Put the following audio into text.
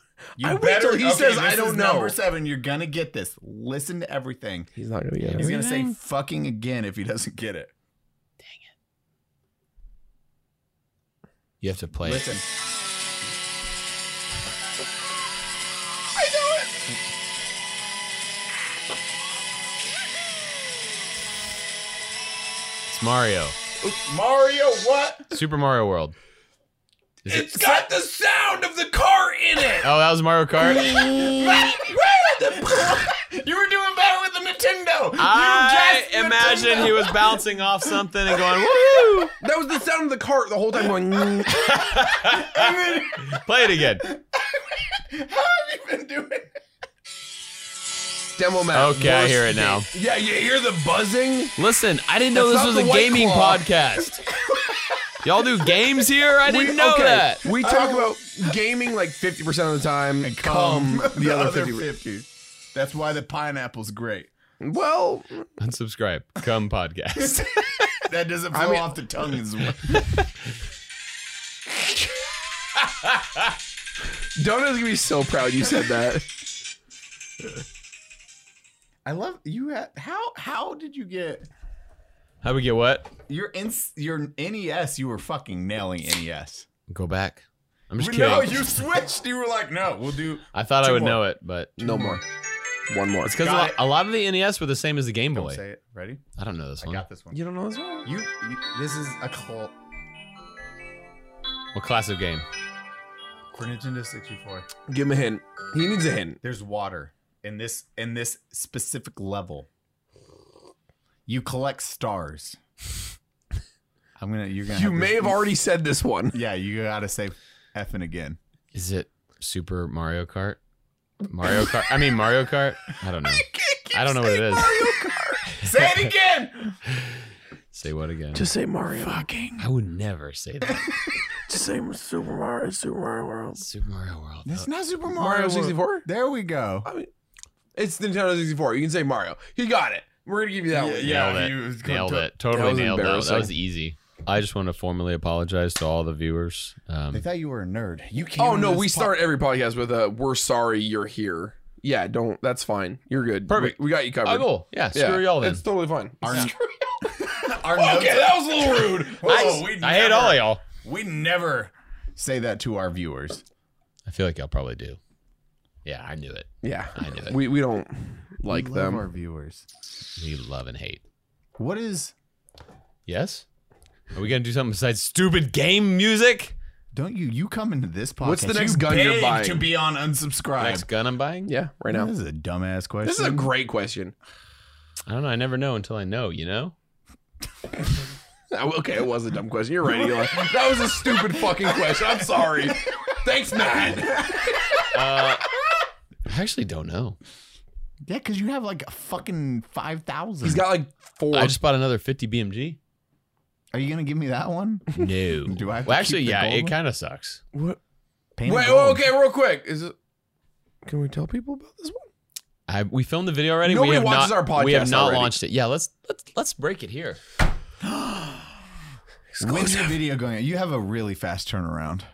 You I wait till he says, this "I don't is know." Number seven. You're gonna get this. Listen to everything. He's not gonna get He's it. gonna say Everything? fucking again if he doesn't get it. You have to play Listen. it. It's Mario. Mario, what? Super Mario World. It's got the sound of the car in it. Oh, that was Mario Kart. you were doing better with the Nintendo. I you just imagine Nintendo. he was bouncing off something and going, woohoo! That was the sound of the cart the whole time going. "Mm." I mean, Play it again. how have you been doing? Demo map. Okay, I Worst hear it now. game. Yeah, you hear the buzzing. Listen, I didn't know That's this not the was a White gaming Claw. podcast. Y'all do games here? I didn't know okay, that. We talk about gaming like fifty percent of the time, and come the, other fifty. That's why the pineapple's great. Well, Unsubscribe. Come podcast. That doesn't I fall mean- off the tongue as well. Donut's gonna be so proud you said that. I love you. Had, how how did you get How we get what? your ins, your NES? You were fucking nailing E NES. Go back. I'm just kidding. No, you switched. You were like, no, we'll do. I thought I Two would more. know it, but No more. One more. it's because a, Got lot- it. a lot of the NES were the same as the Game Don't Boy. say it. Ready? I don't know this I one. got this one. You don't know as well. You, you this is a cult. What class of game? For Nintendo 64. Give him a hint. He needs a hint. There's water in this in this specific level. You collect stars. I'm gonna. You're gonna. You have to- may have already said this one. Yeah, you gotta say effing again. Is it Super Mario Kart? Mario Kart. I mean Mario Kart. I don't know. I don't know what it is. Say it again. Say what again? Just say Mario. Fucking. I would never say that. Just say Super Mario. Super Mario World. Super Mario World. It's not Super Mario. Mario World. 64? There we go. I mean, it's Nintendo 64. You can say Mario. He got it. We're gonna give you that one. Nailed it. you Nailed it. That Totally was nailed it. That embarrassing. was easy. I just want to formally apologize to all the viewers. They Um, thought you were a nerd. You can't. Oh no, we start every podcast with a "We're sorry you're here." Yeah, don't. That's fine. You're good. Perfect. We, we got you covered. oh, Ah, cool. Yeah, Yeah, screw y'all then. It's totally fine. Our, Our Okay, that was a little rude. Whoa, I, we I hate all never- of y'all. We never say that to our viewers. I feel like y'all probably do. Yeah, I knew it. Yeah, I knew it. we we don't like we love them. our viewers. We love and hate. What is? Yes? Are we gonna do something besides stupid game music? Don't you? You come into this podcast. What's the next you gun you're beg buying? to be on unsubscribe? Next gun I'm buying? yeah, right now. This is a dumbass question. This is a great question. I don't know. I never know until I know. You know? Oh, Okay, it was a dumb question. You're right, Eli. That was a stupid fucking question. I'm sorry. Thanks, Matt. Uh, I actually don't know. yeah, because you have like a fucking five thousand. He's got like four. I just bought another 50 BMG. Are you gonna give me that one? No. Do I have to well, keep actually, the yeah, gold it one? kind of sucks. what? Painted Wait, gold. oh, okay, real quick. Is it? Can we tell people about this one? I, we filmed the video already. Nobody we have watches not, our We have podcast not already. launched it. Yeah, let's let's let's break it here. When's your video going? out? You have a really fast turnaround.